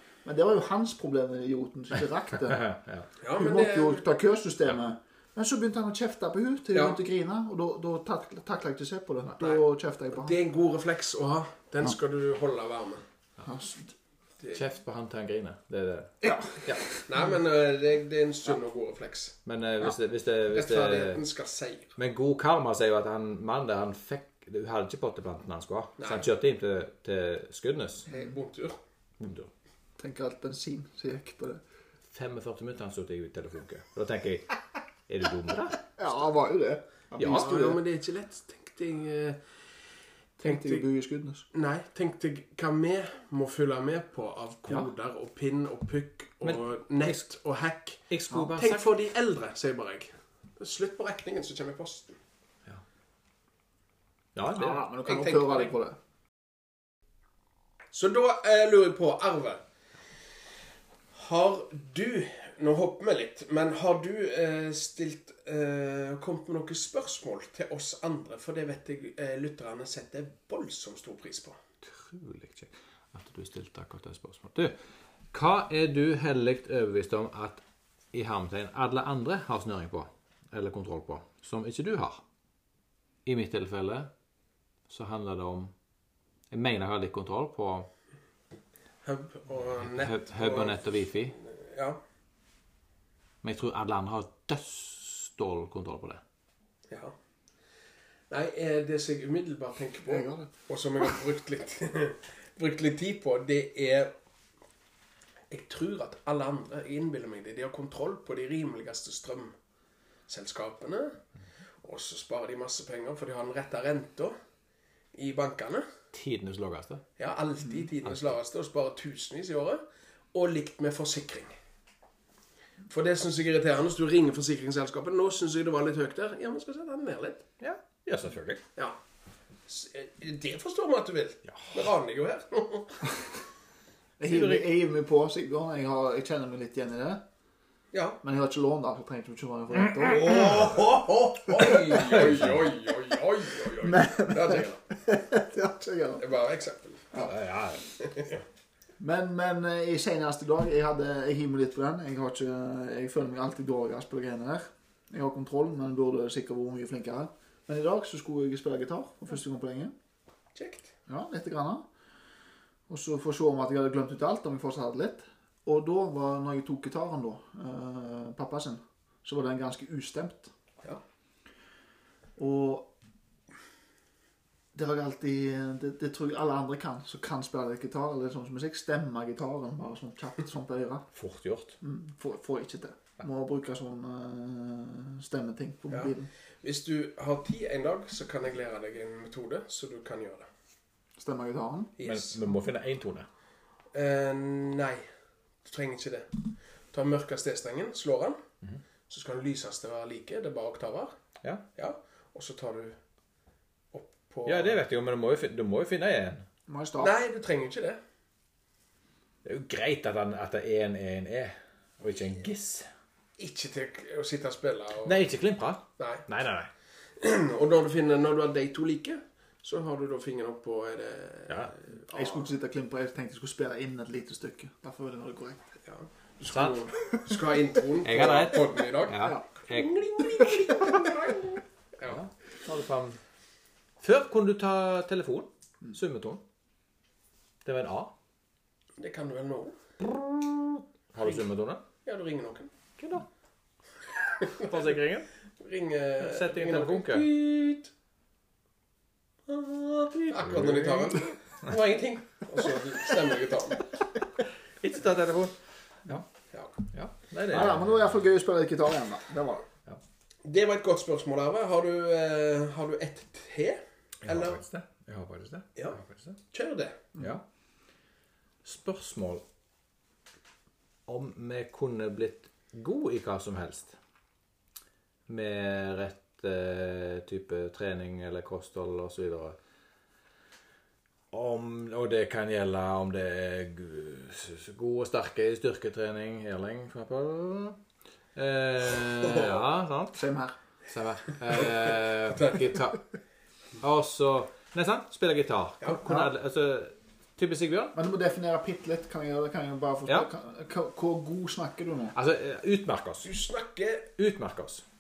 Men det var jo hans problem, den idioten som ikke rakk det. ja. Ja, Hun men måtte jo det, ta køsystemet. Men så begynte han å kjefte på hun til hun Ja. begynte å grine, og da- da takla takla jeg ikke å se på det. Da kjefta jeg på det han. er en god refleks å ha. Den skal du holde varme. Han- Kjeft på han til han griner. Det er det. Ja. Nei, men eh, det, det er en sunn og god refleks. Men eh, hvis det, hvis det, hvis det Rettferdigheten skal seire. Men god karma sier jo at han mannen der, han fikk Hun hadde ikke potteplanten han skulle ha, så han kjørte inn til, til Skudenes. Eh, Bomtur. Tenker alt bensin som gikk på det. 45 minutter han stod i telefonkø. Og Da tenker jeg Er du dum, da? Ja, han var jo det. Han Ja, viste Ja, jo det. ja, men det er ikke lett. Tenk deg eh, Tenkte jeg å bo i Skudenes. Nei, tenk deg hva vi må følge med på av koder og pinn og pukk og nett og hack. Jeg skulle bare Tenk sagt for de eldre, sier bare jeg. Slutt på regningen, så kommer posten. Ja, det Ja, men du kan Jeg nok tenker høre på deg på det. Så da eh, lurer jeg på, Arve Har du Nå hopper vi litt, men har du eh, stilt eh, kommet med noen spørsmål til oss andre? For det vet jeg eh, lytterne setter voldsomt stor pris på. utrolig kjekt at du stilte akkurat det spørsmålet. Du, hva er du hellig overbevist om at i hermetegn alle andre har snøring på, eller kontroll på, som ikke du har? I mitt tilfelle så handler det om Jeg mener jeg har litt kontroll på Hub og nett. hub, hub og nett og wifi, Ja. men jeg tror alle andre har dødsdårlig kontroll på det. ja. Nei, eh, det som jeg umiddelbart tenker på, Jeg har det. og som jeg har brukt litt, brukt litt tid på, det er Jeg tror at alle andre jeg innbiller meg det. De har kontroll på de rimeligste strømselskapene. Og så sparer de masse penger, for de har den rette renta i bankene. Tidenes laveste. Ja, Mm. alltid tidenes laveste, og sparer tusenvis i året. Og likt med forsikring. For det syns jeg er irriterende. Hvis du ringer forsikringsselskapet Nå syns jeg det var litt høyt der. Ja, men skal vi sette den ned litt. Ja, ja, selvfølgelig. Ja. S- eh, Det forstår vi at du vil. Vi raner deg jo her. Jeg hiver meg- jeg hiver meg på Sigurd. Jeg, har, jeg kjenner meg litt igjen i det. ja. Men jeg har ikke lånt alt. Jeg trenger ikke bekymre meg for dette. Oi, oi, oi, oi, oi, oi. oi. Det er sikkert. Det har ikke jeg gjort. Det er bare et eksempel. Ja, Men, men eh, i seneste dag Jeg, hadde, jeg hiver meg litt på den. Jeg, har ikke, jeg føler meg alltid dårligst på de greiene der. Jeg har kontroll, men burde sikkert vært mye flinkere. Men i dag så skulle jeg spille gitar for første gang på lenge. Kjekt. Ja, lite grann. Og så for å se om at jeg hadde glemt ut alt, om jeg fortsatt hadde litt. Og da, var, når jeg tok gitaren da, eh, pappa sin, så var den ganske ustemt. Ja. Og det har jeg alltid det, det tror jeg alle andre kan, som kan spille litt gitar, eller sånn som musikk. Stemme gitaren bare sånn kjapt sånn på øret. Fort gjort. Mm, får, får jeg ikke til. Må bruke sånn eh, stemmeting på Ja. mobilen. Hvis du har tid en dag, så kan jeg lære deg en metode, så du kan gjøre det. Stemme gitaren. Yes. vi må finne én tone. Eh, nei, du trenger ikke det. Ta mørkeste E-stengen, slår den. Mhm. Så skal den lyseste være like. Det er bare oktaver. Ja. Ja. Og så tar du opp på ja, det vet jeg jo, men du må jo, fin- du må jo finne en. Må jeg starte? Nei, du trenger ikke det. Det er jo greit at, han, at det er en er en er, og ikke en giss. Ikke til å sitte og spille og Nei, ikke klimpra. Nei. Nei, nei, nei. Og når du, finner, når du har de to like, så har du da fingeren opp på er det, Ja. Jeg skulle ikke sitte og klimpre, jeg tenkte jeg skulle spille inn et lite stykke. Derfor ville jeg ha det korrekt. ja. Du skal, du skal ha introen Jeg hadde på rett. podden i dag. Ja. Jeg Ja. tar det fram. Før kunne du ta telefon. Summeton. Det var en A. Det kan du vel nå? Har du summetone? Ja, du ringer noen. Hva da? Forsikringen? Ring eh, Sett inn ring noen. telefonken. Pyt. Akkurat når de tar den. Det var ingenting. Og så stemmer gitaren. Ikke ta telefon. Ja. Ja, nei, det Ja, ja, men det var iallfall gøy å spille litt gitar igjen, da. Det var det. Det var et godt spørsmål, Arve. Har du, eh, har du ett til? Jeg har Eller faktisk det. Jeg har faktisk det. Ja. Jeg har faktisk det. Kjør det. Ja. Spørsmål om vi kunne blitt god i hva som helst med rett eh, type trening eller kosthold osv. Om, og det kan gjelde om det er gu- s- god og sterke i styrketrening, Erling for eksempel. Eh, ja, sant? Same her. Samme. Eh, gitar. Og så Nei, sant? Spiller gitar. Ja. Kunne alle, altså, typisk Sigbjørn. Men du må definere bitte litt. Kan jeg gjøre det? Kan jeg bare få Ja. kan, hva- Hvor god snakker du nå? Altså, eh, utmerk oss. Du snakker Utmerk oss.